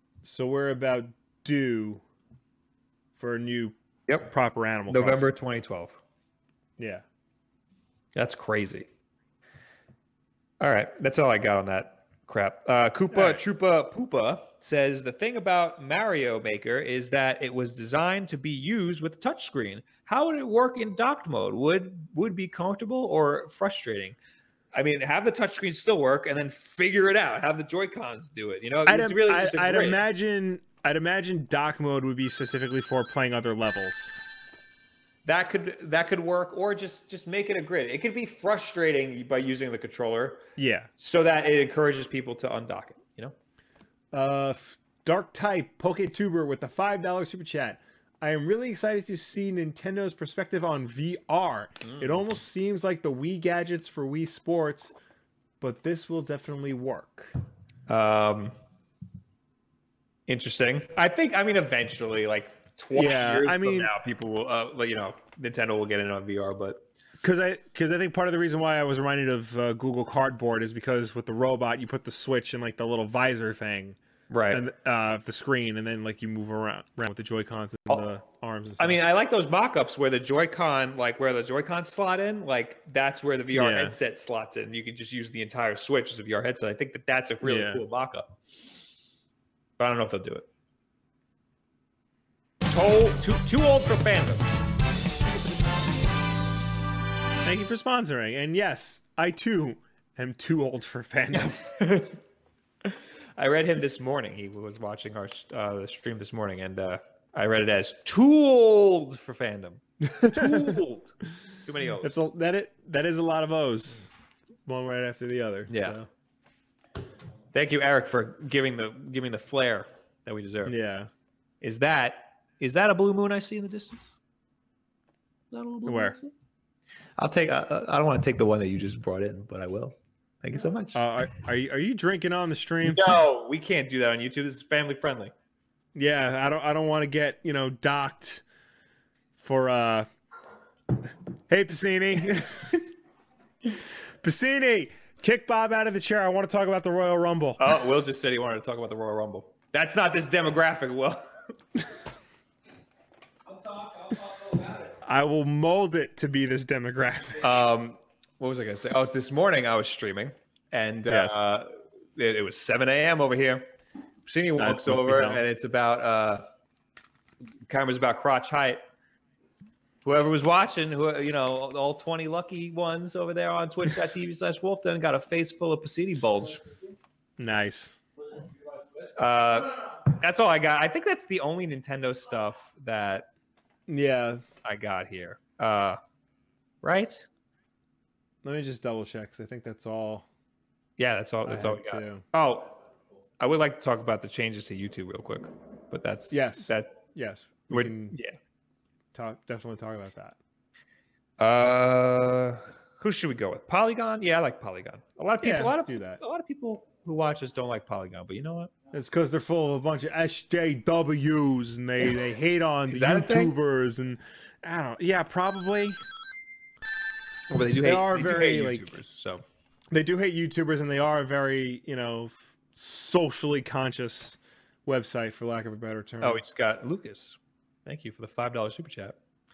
So we're about due for a new Yep, proper animal. Crossing. November twenty twelve. Yeah. That's crazy. All right, that's all I got on that crap. Uh, Koopa All right. Troopa Poopa says the thing about Mario Maker is that it was designed to be used with touchscreen. How would it work in docked mode? Would would be comfortable or frustrating? I mean, have the touchscreen still work, and then figure it out. Have the Joy Cons do it. You know, I'd, it's im- really I, just a I'd grid. imagine. I'd imagine dock mode would be specifically for playing other levels. that could that could work, or just just make it a grid. It could be frustrating by using the controller Yeah. so that it encourages people to undock it. You know. Uh, f- Dark Type PokeTuber with the five dollar super chat. I am really excited to see Nintendo's perspective on VR. It almost seems like the Wii gadgets for Wii Sports, but this will definitely work. Um, interesting. I think. I mean, eventually, like twenty Yeah, years I mean- from now, people will. Uh, like, you know, Nintendo will get in on VR, but Because I because I think part of the reason why I was reminded of uh, Google Cardboard is because with the robot you put the switch in like the little visor thing right. and uh, of the screen, and then like you move around, around with the Joy Cons and the arms. And stuff. Oh, I mean, I like those mock-ups where the Joy-Con, like where the Joy-Con slot in, like that's where the VR Yeah. headset slots in. You can just use the entire Switch as a VR headset. I think that that's a really Yeah. cool mock-up. But I don't know if they'll do it. Too, too, too old for fandom. thank you for sponsoring, and yes, I too am too old for fandom. I read him this morning. He was watching our uh, stream this morning, and uh, I read it as too old for fandom. Too old. Too many O's. That's a that it that is a lot of O's, one right after the other. Yeah. so, Thank you, Eric, for giving the giving the flair that we deserve. yeah. Is that is that a blue moon I see in the distance? Is that a little blue Where? Moon I see? I'll take. I, I- I don't want to take the one that you just brought in, but I will. Thank you so much. Uh, are, are you are you drinking on the stream? no, we can't do that on YouTube. This is family friendly. Yeah, I don't I don't want to get you know docked for uh. Hey Piscini, Piscini, kick Bob out of the chair. I want to talk about the Royal Rumble. Oh, Will just said he wanted to talk about the Royal Rumble. That's not this demographic, Will. I will mold it to be this demographic. um, what was I going to say? Oh, this morning I was streaming, and Yes. uh, it, it was 7 a.m. over here. Sydney must walks be over, hell. and it's about uh, camera's about crotch height. Whoever was watching, who you know, all 20 lucky ones over there on twitch.tv slash wolfden got a face full of Pasini bulge. nice. Uh, that's all I got. I think that's the only Nintendo stuff that Yeah. I got here. Uh, right? Let me just double check because I think that's all. Yeah, that's all. I That's all we had, got. too. Oh, I would like to talk about the changes to YouTube real quick, but that's Yes. That Yes, we we can yeah. talk definitely talk about that. Uh, who should we go with? Polygon? Yeah, I like Polygon. A lot of people. Yeah, a lot let's of do that. a lot of people who watch us don't like Polygon, but you know what? It's because they're full of a bunch of SJWs and they, they hate on the Is that a thing? YouTubers and I don't. Yeah, probably But they do They hate, are they do very, hate like- YouTubers. so they do hate YouTubers and they are a very you know socially conscious website for lack of a better term. oh, we just got Lucas. Thank you for the five dollar super chat.